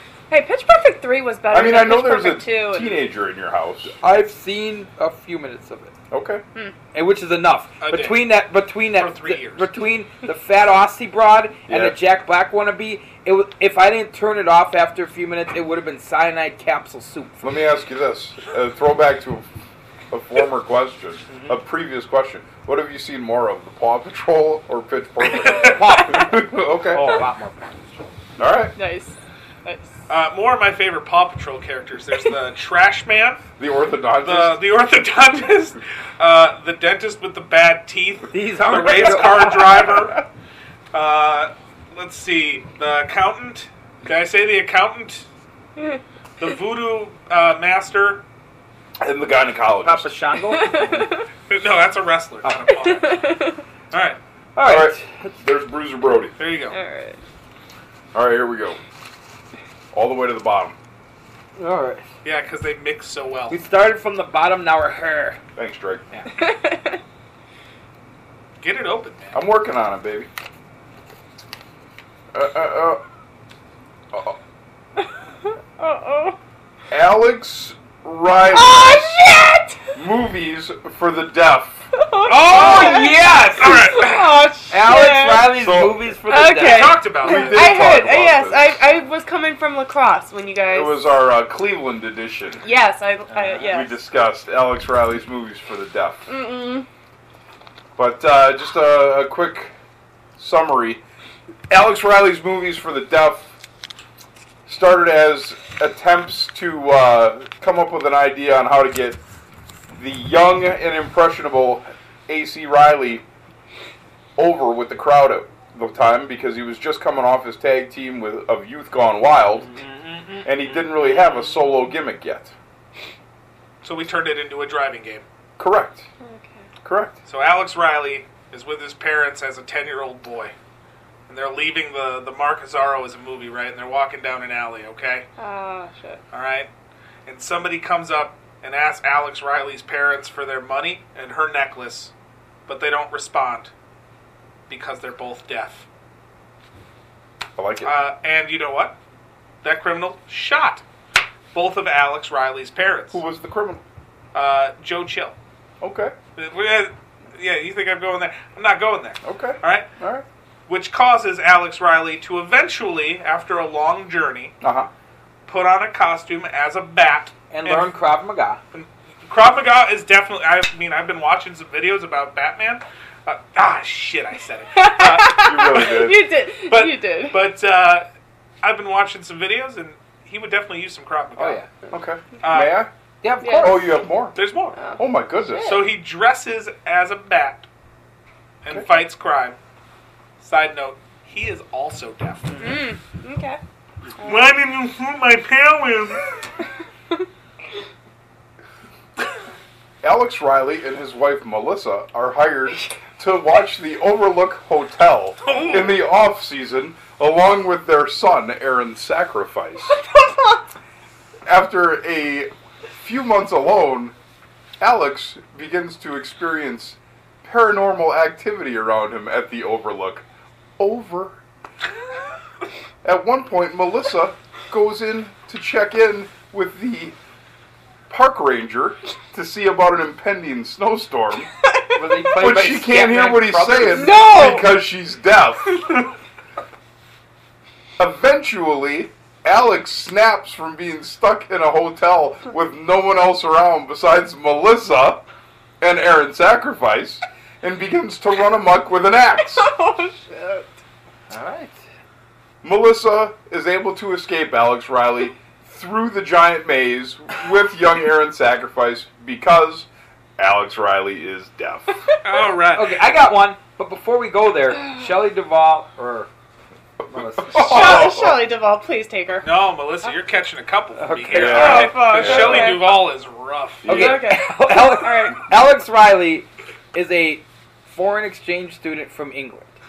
hey, Pitch Perfect three was better. I mean, I than know Pitch there's a Perfect two. and- teenager in your house. I've seen a few minutes of it. Okay. Hmm. and which is enough A day. between that between that For three th- years. between the fat Aussie broad and Yeah. the Jack Black wannabe. It was, if I didn't turn it off after a few minutes, it would have been cyanide capsule soup. Let me ask you this: a throwback to a former question, Mm-hmm. a previous question. What have you seen more of, the Paw Patrol or Pitch Perfect? Pop. okay. oh, a All lot more. right. Nice. Nice. Uh, more of my favorite Paw Patrol characters. There's the Trash Man, The the orthodontist. the orthodontist, uh, the dentist with the bad teeth, These the are race car driver. Uh, let's see, the accountant. Did I say the accountant? The voodoo uh, master. and the gynecologist. Papa Shango. No, that's a wrestler. Not a paw. All right. All All right. right, there's Bruiser Brody. There you go. All right. All right, here we go. All the way to the bottom. All right. Yeah, because they mix so well. We started from the bottom. Now we're here. Thanks, Drake. Get it open, man. I'm working on it, baby. Uh, uh, uh. Uh-oh. Uh-oh. Alex Riley Oh, shit! movies for the deaf. Oh yes. All right. Oh, shit. Alex Riley's So- movies for the Okay. We deaf. talked about We it. did I talk heard. about Yes, this. I, I was coming from lacrosse when you guys. It was our uh, Cleveland edition. Yes, I. I yes. Uh, We discussed Alex Riley's movies for the deaf. Mm-mm. But uh, just a, a quick summary Alex Riley's movies for the deaf started as attempts to uh, come up with an idea on how to get the young and impressionable AC Riley over with the crowd at the time because he was just coming off his tag team with of Youth Gone Wild and he didn't really have a solo gimmick yet. So we turned it into a driving game. Correct. Okay. Correct. So Alex Riley is with his parents as a ten-year-old boy, and they're leaving the the Mark Azaro is a movie, right? And they're walking down an alley. Okay. Oh shit. All right. And somebody comes up and asks Alex Riley's parents for their money and her necklace, but they don't respond because they're both deaf. I like it. Uh, and you know what? That criminal shot both of Alex Riley's parents. Who was the criminal? Uh, Joe Chill. Okay. Uh, we- uh, Yeah, you think I'm going there? I'm not going there. Okay. All right? All right. Which causes Alex Riley to eventually, after a long journey, Uh huh. put on a costume as a bat And learn Krav Maga. Krav Maga is definitely. I mean, I've been watching some videos about Batman. Uh, ah, shit, I said it. Uh, You really did. You did. But you did. But uh, I've been watching some videos, and he would definitely use some Krav Maga. Oh yeah. Okay. May I? Yeah, of Yeah. course. Oh, you have more. There's more. Oh my goodness. So he dresses as a bat and Okay. fights crime. Side note: He is also deaf. Mm-hmm. okay. Why did you shoot my parents? Alex Riley and his wife Melissa are hired to watch the Overlook Hotel in the off season, along with their son Aaron Sacrifice. After a few months alone, Alex begins to experience paranormal activity around him at the Overlook. Over. At one point, Melissa goes in to check in with the park ranger to see about an impending snowstorm, Was he played but by she can't hear Scatman what he's Crothers? saying No! because she's deaf. Eventually, Alex snaps from being stuck in a hotel with no one else around besides Melissa and Aaron Sacrifice and begins to run amok with an axe. Oh shit. All right. Melissa is able to escape Alex Riley through the giant maze with young Aaron Sacrifice because Alex Riley is deaf. All right. Okay, I got one. But before we go there, Shelley Duvall or Melissa. Oh. Shelley Duvall, please take her. No, Melissa, you're catching a couple from me Okay. here. Yeah. all right? Oh, fuck, Shelley okay. Duvall is rough. Okay. Okay. Alex, All right. Alex Riley is a foreign exchange student from England.